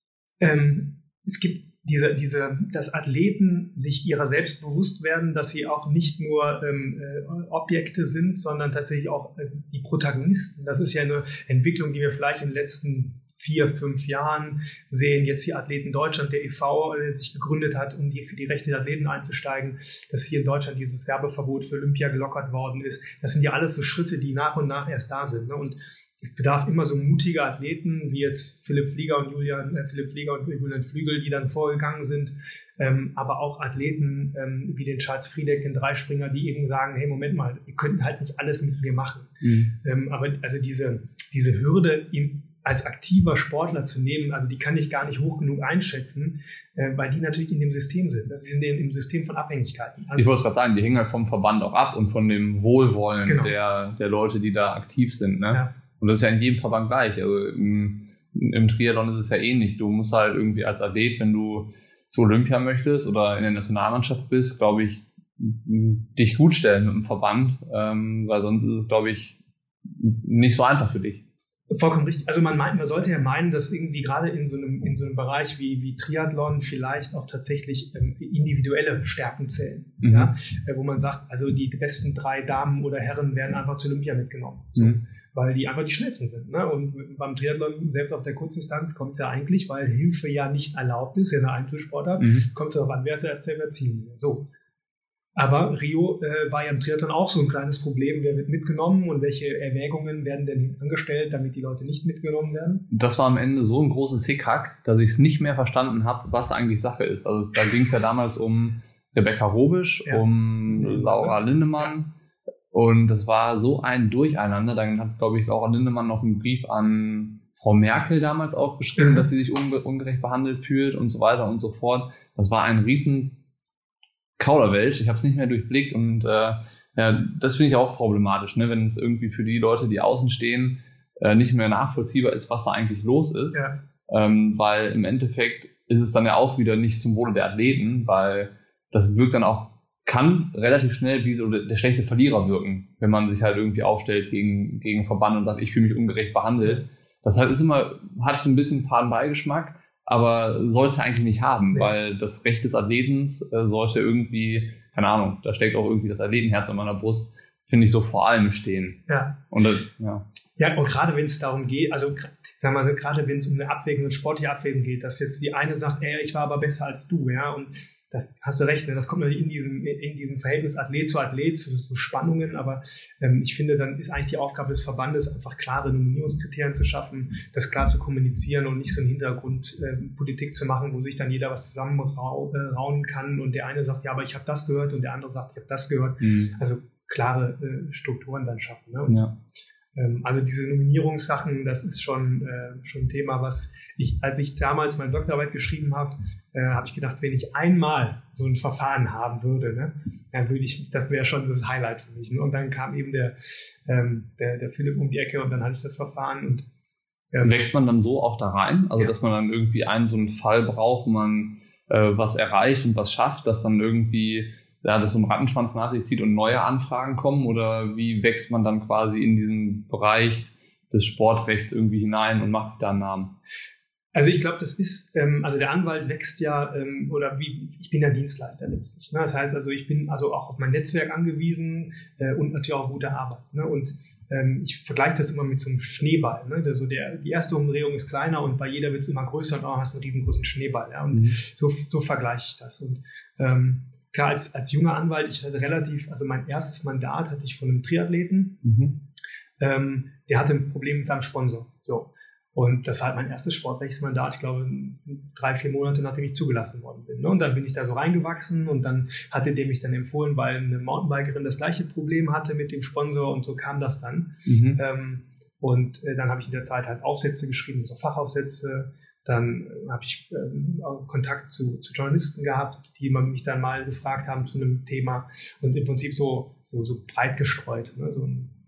ähm, es gibt diese, diese, dass Athleten sich ihrer selbst bewusst werden, dass sie auch nicht nur ähm, äh, Objekte sind, sondern tatsächlich auch äh, die Protagonisten. Das ist ja eine Entwicklung, die wir vielleicht in den letzten vier, fünf Jahren sehen. Jetzt hier Athleten Deutschland, der e.V., der sich gegründet hat, um die, für die Rechte der Athleten einzusteigen, dass hier in Deutschland dieses Werbeverbot für Olympia gelockert worden ist. Das sind ja alles so Schritte, die nach und nach erst da sind. Ne? Und es bedarf immer so mutiger Athleten wie jetzt Philipp Flieger und Julian, äh, Philipp Flieger und Julian Flügel, die dann vorgegangen sind, ähm, aber auch Athleten ähm, wie den Charles Friedeck, den Dreispringer, die eben sagen, hey, Moment mal, ihr könnt halt nicht alles mit mir machen. Mhm. Ähm, aber also diese, diese Hürde, ihm als aktiver Sportler zu nehmen, also die kann ich gar nicht hoch genug einschätzen, äh, weil die natürlich in dem System sind. Das sind im System von Abhängigkeiten. Also ich wollte es gerade sagen, die hängen halt vom Verband auch ab und von dem Wohlwollen genau. der, der Leute, die da aktiv sind. Ne? Ja. Und das ist ja in jedem Verband gleich. Also im, im Triathlon ist es ja ähnlich. Du musst halt irgendwie als Athlet, wenn du zu Olympia möchtest oder in der Nationalmannschaft bist, glaube ich, dich gut stellen mit dem Verband, ähm, weil sonst ist es, glaube ich, nicht so einfach für dich. Vollkommen richtig. Also man meint, man sollte ja meinen, dass irgendwie gerade in so einem, in so einem Bereich wie, wie Triathlon vielleicht auch tatsächlich ähm, individuelle Stärken zählen. Mhm. Ja? Äh, wo man sagt, also die besten drei Damen oder Herren werden einfach zu Olympia mitgenommen. So, mhm. Weil die einfach die schnellsten sind. Ne? Und beim Triathlon, selbst auf der Kurzdistanz, kommt ja eigentlich, weil Hilfe ja nicht erlaubt ist, ja eine Einzelsportart, mhm. kommt es darauf an, wer ist erst selber Ziel. So. Aber Rio äh, war ja im Triathlon auch so ein kleines Problem. Wer wird mitgenommen und welche Erwägungen werden denn angestellt, damit die Leute nicht mitgenommen werden? Das war am Ende so ein großes Hickhack, dass ich es nicht mehr verstanden habe, was eigentlich Sache ist. Also da ging es ja damals um Rebecca Robisch, ja. um Laura Lindemann. Ja. Und das war so ein Durcheinander. Dann hat, glaube ich, Laura Lindemann noch einen Brief an Frau Merkel damals auch geschrieben, mhm. dass sie sich ungerecht behandelt fühlt und so weiter und so fort. Das war ein riesen Kauderwelsch. Ich habe es nicht mehr durchblickt und äh, ja, das finde ich auch problematisch, ne? wenn es irgendwie für die Leute, die außen stehen, äh, nicht mehr nachvollziehbar ist, was da eigentlich los ist. Ja. Ähm, weil im Endeffekt ist es dann ja auch wieder nicht zum Wohle der Athleten, weil das wirkt dann auch, kann relativ schnell wie so der schlechte Verlierer wirken, wenn man sich halt irgendwie aufstellt gegen, gegen Verband und sagt, ich fühle mich ungerecht behandelt. Das halt ist immer, hat so ein bisschen Fadenbeigeschmack, aber soll es ja eigentlich nicht haben, nee. weil das Recht des Athletens äh, sollte irgendwie, keine Ahnung, da steckt auch irgendwie das Athletenherz an meiner Brust, finde ich so vor allem stehen. Ja. Und das, ja. Ja, und gerade wenn es darum geht, also sag mal, gerade wenn es um eine Abwägung, eine sportliche Abwägung geht, dass jetzt die eine sagt, ey, ich war aber besser als du, ja, und das hast du recht, ne? das kommt natürlich in diesem, in diesem Verhältnis Athlet zu Athlet, zu, zu Spannungen, aber ähm, ich finde, dann ist eigentlich die Aufgabe des Verbandes, einfach klare Nominierungskriterien zu schaffen, das klar zu kommunizieren und nicht so einen Hintergrund äh, Politik zu machen, wo sich dann jeder was zusammenrauen äh, kann und der eine sagt, ja, aber ich habe das gehört und der andere sagt, ich habe das gehört. Mhm. Also klare äh, Strukturen dann schaffen. Ne? Und, ja. Ähm, also diese Nominierungssachen, das ist schon, äh, schon ein Thema, was ich, als ich damals meine Doktorarbeit geschrieben habe, äh, habe ich gedacht, wenn ich einmal so ein Verfahren haben würde, ne, dann würde ich, das wäre schon das Highlight für mich. Ne? Und dann kam eben der, ähm, der, der Philipp um die Ecke und dann hatte ich das Verfahren und ähm, Wächst man dann so auch da rein? Also, ja. dass man dann irgendwie einen so einen Fall braucht, wo man äh, was erreicht und was schafft, dass dann irgendwie ja, das so einen Rattenschwanz nach sich zieht und neue Anfragen kommen? Oder wie wächst man dann quasi in diesen Bereich des Sportrechts irgendwie hinein und macht sich da einen Namen? Also ich glaube, das ist, ähm, also der Anwalt wächst ja, ähm, oder wie, ich bin ja Dienstleister letztlich. Ne? Das heißt also, ich bin also auch auf mein Netzwerk angewiesen äh, und natürlich auch auf gute Arbeit. Ne? Und ähm, ich vergleiche das immer mit so einem Schneeball. Ne? Der, so der, die erste Umdrehung ist kleiner und bei jeder wird es immer größer und auch hast du einen riesengroßen Schneeball. Ja? Und mhm. so, so vergleiche ich das. Und ähm, klar, als, als junger Anwalt, ich hatte relativ, also mein erstes Mandat hatte ich von einem Triathleten. Mhm. Ähm, der hatte ein Problem mit seinem Sponsor. So. Und das war halt mein erstes Sportrechtsmandat, ich glaube, drei, vier Monate nachdem ich zugelassen worden bin. Ne? Und dann bin ich da so reingewachsen und dann hatte der mich dann empfohlen, weil eine Mountainbikerin das gleiche Problem hatte mit dem Sponsor und so kam das dann. Mhm. Ähm, und äh, dann habe ich in der Zeit halt Aufsätze geschrieben, so Fachaufsätze. Dann äh, habe ich äh, Kontakt zu, zu, Journalisten gehabt, die mich dann mal gefragt haben zu einem Thema und im Prinzip so, so, so breit gestreut. Ne? So ein